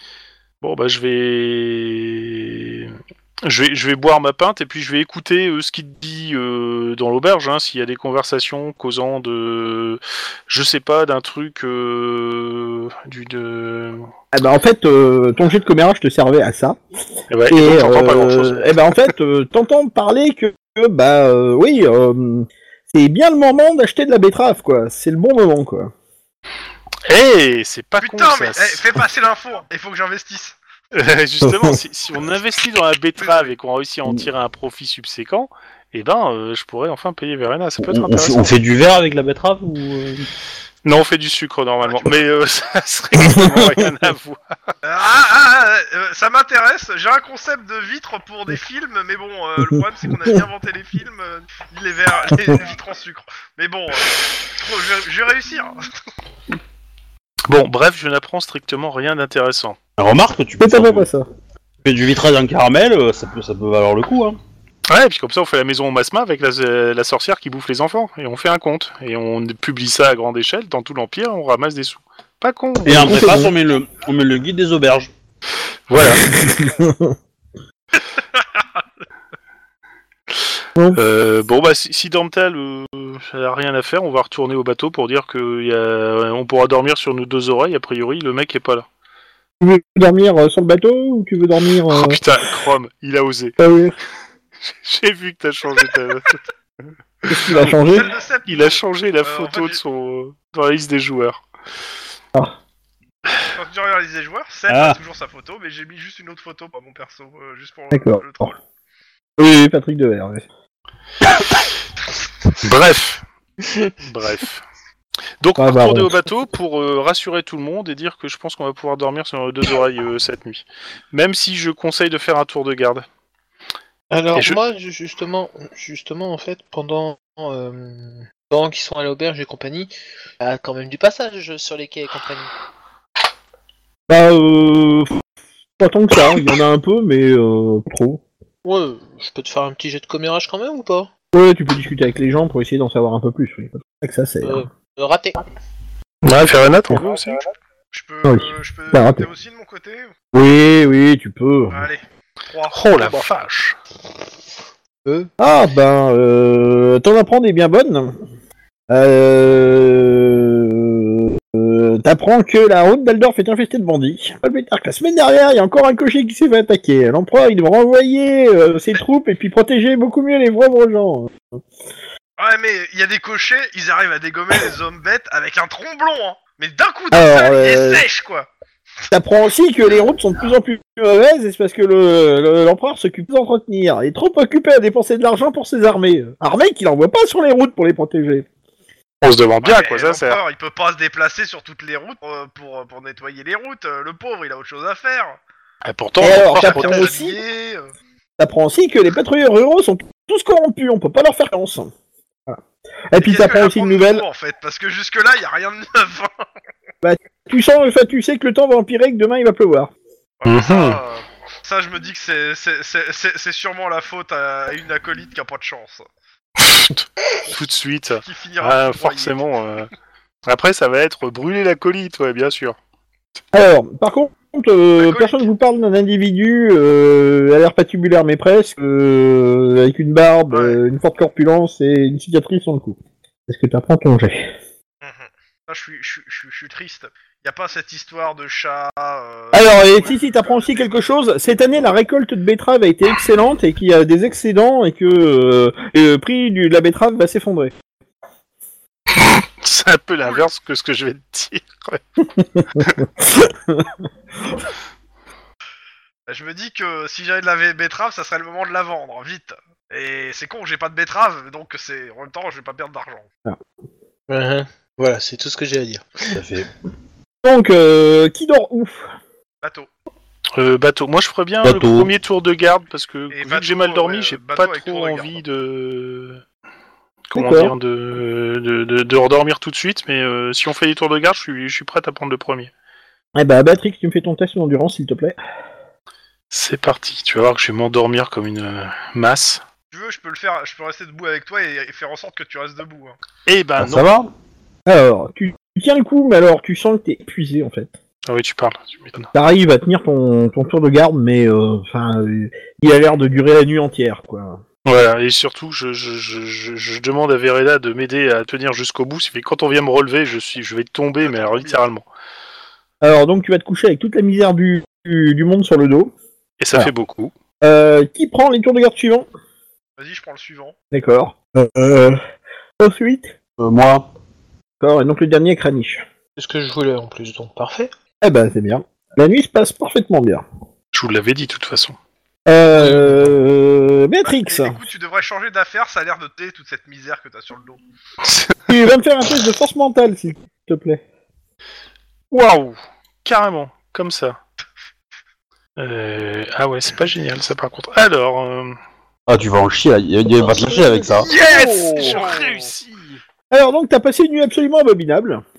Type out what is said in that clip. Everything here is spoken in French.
Bon, bah, je vais. Je vais, je vais boire ma pinte et puis je vais écouter euh, ce qu'il dit euh, dans l'auberge, hein, s'il y a des conversations causant de. Je sais pas, d'un truc. euh, du, de... Ah bah en fait, euh, ton jet de commérage te servait à ça. Eh ben, Et, donc, j'entends pas grand chose. euh, eh ben en fait, euh, t'entends parler que, que, bah euh, oui, euh, c'est bien le moment d'acheter de la betterave quoi. C'est le bon moment quoi. Eh, c'est pas Putain, con mais ça. eh, fais passer l'info, il faut que j'investisse. Justement, si, si on investit dans la betterave et qu'on réussit à Mm. en tirer un profit subséquent, eh ben, euh, je pourrais enfin payer Verena. Ça peut être On, on fait, intéressant. on fait du verre avec la betterave ou... euh, Non, on fait du sucre normalement, mais euh, ça serait exactement rien à voir. Ah, ah, ah, euh, ça m'intéresse, j'ai un concept de vitre pour des films, mais bon, euh, le problème c'est qu'on a bien inventé les films, euh, ni les, verres, les vitres en sucre. Mais bon, euh, trop- je, vais- je vais réussir. Bon, bref, je n'apprends strictement rien d'intéressant. Remarque, tu peux C'est faire pas du, pas ça. tu fais du vitrage en caramel, euh, ça peut, ça peut valoir le coup, hein. Ouais, et puis comme ça, on fait la maison au masma avec la, la sorcière qui bouffe les enfants, et on fait un compte, et on publie ça à grande échelle dans tout l'empire, on ramasse des sous. Pas con. Et en c'est préface, bon. on met, le, on met le guide des auberges. Voilà. Bon. Euh, bon bah si, si Dormtal euh, ça a rien à faire, on va retourner au bateau pour dire que y a- on pourra dormir sur nos deux oreilles. A priori, le mec est pas là. Tu veux dormir euh, sur le bateau ou tu veux dormir euh, Oh putain, Chrome, il a osé. ah oui. J'ai vu que t'as changé ta. Qu'est-ce qu'il a changé Celle de Sept, Il a non. changé la Euh, photo en fait, de son dans la liste des joueurs. Quand tu regardes les joueurs, Seb Ah. a toujours sa photo, mais j'ai mis juste une autre photo, pas mon perso, euh, juste pour D'accord. le troll. Oui, oui, Patrick Devers. oui. Bref. Bref. Donc, on Ah, va bah, retourner on- au bateau pour euh, rassurer tout le monde et dire que je pense qu'on va pouvoir dormir sur nos deux oreilles euh, cette nuit. Même si je conseille de faire un tour de garde. Alors Et je- moi ju- justement, justement en fait pendant euh, pendant qu'ils sont à l'auberge et compagnie, il y a quand même du passage sur les quais et compagnie. Bah, euh... Pas tant que ça, il y en a un peu, mais euh, pas trop. Ouais, je peux te faire un petit jet de commérage quand même ou pas Ouais, tu peux discuter avec les gens pour essayer d'en savoir un peu plus, oui. C'est vrai que ça, c'est... Euh, euh, Raté. Ouais, faire un on aussi. Je peux, Ah oui. euh, je peux Bah, noter raté. aussi de mon côté Oui, oui, tu peux. Allez, 3. Oh la vache Ah, ben, euh, t'en apprends des bien bonnes. Euh... euh, T'apprends que la route d'Aldorf est infestée de bandits. Pas plus tard que la semaine dernière, il y a encore un cocher qui s'est fait attaquer. L'empereur, il doit renvoyer euh, ses troupes et puis protéger beaucoup mieux les pauvres gens. Ouais, mais il y a des cochers, ils arrivent à dégommer les hommes bêtes avec un tromblon, hein Mais d'un coup, d'un Alors, seul, il euh, est sèche, quoi T'apprends aussi que les routes sont de plus en plus mauvaises, et c'est parce que le- le- l'empereur s'occupe d'entretenir. Il est trop occupé à dépenser de l'argent pour ses armées. Armées qu'il envoie pas sur les routes pour les protéger. On se demande bien à Ouais, quoi mais ça sert. l'empereur, Il peut pas se déplacer sur toutes les routes euh, pour, pour, nettoyer les routes. euh, Le pauvre, il a autre chose à faire. Et pourtant, Et alors, l'empereur Bon, Faire protège- aussi- jardinier, euh. T'apprends aussi que les patrouilleurs ruraux sont tous corrompus, on peut pas leur faire confiance. Voilà. Et puis Qu'est-ce que t'apprends aussi une j'apprends de nouvelle. nouveau, en fait, parce que jusque-là, il y a rien de neuf. hein. Tu sens, enfin, tu sais que le temps va empirer et que demain il va pleuvoir. Voilà, ça, Mhm. euh, Ça, je me dis que c'est- c'est- c'est c'est- c'est sûrement la faute à une acolyte qui a pas de chance. tout de suite. Qui finira Ah, par se noyer. forcément. euh. Après, ça va être brûler la colite, ouais, bien sûr. Alors, par contre, euh, Alcoolique. personne vous parle d'un individu euh, à l'air patibulaire mais presque, euh, avec une barbe, Ouais. euh, une forte corpulence et une cicatrice sur le cou. Est-ce que t'apprends ton jet Mhm. Ah, je, suis, je, suis- je suis- je suis triste. Il n'y a pas cette histoire de chat. euh, Alors, et ouais, si, si, t'apprends aussi quelque chose. Cette année, la récolte de betterave a été excellente et qu'il y a des excédents et que euh, le prix du- de la betterave va s'effondrer. C'est un peu l'inverse que ce que je vais te dire. Je me dis que si j'avais de la vé- betterave, ça serait le moment de la vendre, vite. Et c'est con, j'ai pas de betterave, donc c'est en même temps, je vais pas perdre d'argent. Mhm. Voilà, c'est tout ce que j'ai à dire. Ça fait. Donc, euh, qui dort où Bateau. Euh, bateau. Moi, je ferais bien Bateau. le premier tour de garde parce que Et vu bateau, que j'ai mal dormi, ouais, j'ai bateau pas avec trop tour de garde. envie de. Comment D'accord. dire de, de, de, de redormir tout de suite, mais euh, si on fait des tours de garde, je suis, je suis prête à prendre le premier. Eh ben, Patrick, tu me fais ton test d'endurance, s'il te plaît. C'est parti. Tu vas voir que je vais m'endormir comme une euh, masse. Si tu veux, je peux le faire, je peux rester debout avec toi et, et faire en sorte que tu restes debout. hein. Eh ben non. Ah, Ça va Alors, tu, tu tiens le coup, mais alors, tu sens que t'es épuisé, en fait. Ah oui, tu parles. Tu m'étonnes. T'arrives à tenir ton, ton tour de garde, mais, euh, enfin, euh, il a l'air de durer la nuit entière, quoi. Voilà. Et surtout, je, je, je, je, je demande à Vereda de m'aider à tenir jusqu'au bout. Ça fait que quand on vient me relever, je suis, je vais Ah, tomber, mais alors littéralement. Alors, donc, tu vas te coucher avec toute la misère du, du, du monde sur le dos. Et ça Ah. fait beaucoup. Euh, qui prend les tours de garde suivants Vas-y, je prends le suivant. D'accord. Euh, euh, ensuite Euh, Moi D'accord, et donc le dernier Kranich. C'est ce que je voulais en plus, donc parfait. Eh ben, c'est bien. La nuit se passe parfaitement bien. Je vous l'avais dit de toute façon. Euh, Béatrix, Et, écoute, tu devrais changer d'affaire, ça a l'air de t'aider toute cette misère que t'as sur le dos. tu vas me faire un test de force mentale, s'il te plaît. Waouh Carrément, comme ça. Euh, Ah ouais, c'est pas génial ça par contre. Alors... euh, Ah, tu vas en chier, là. il il va te lâcher avec ça. Yes Oh J'ai réussi Alors donc, t'as passé une nuit absolument abominable,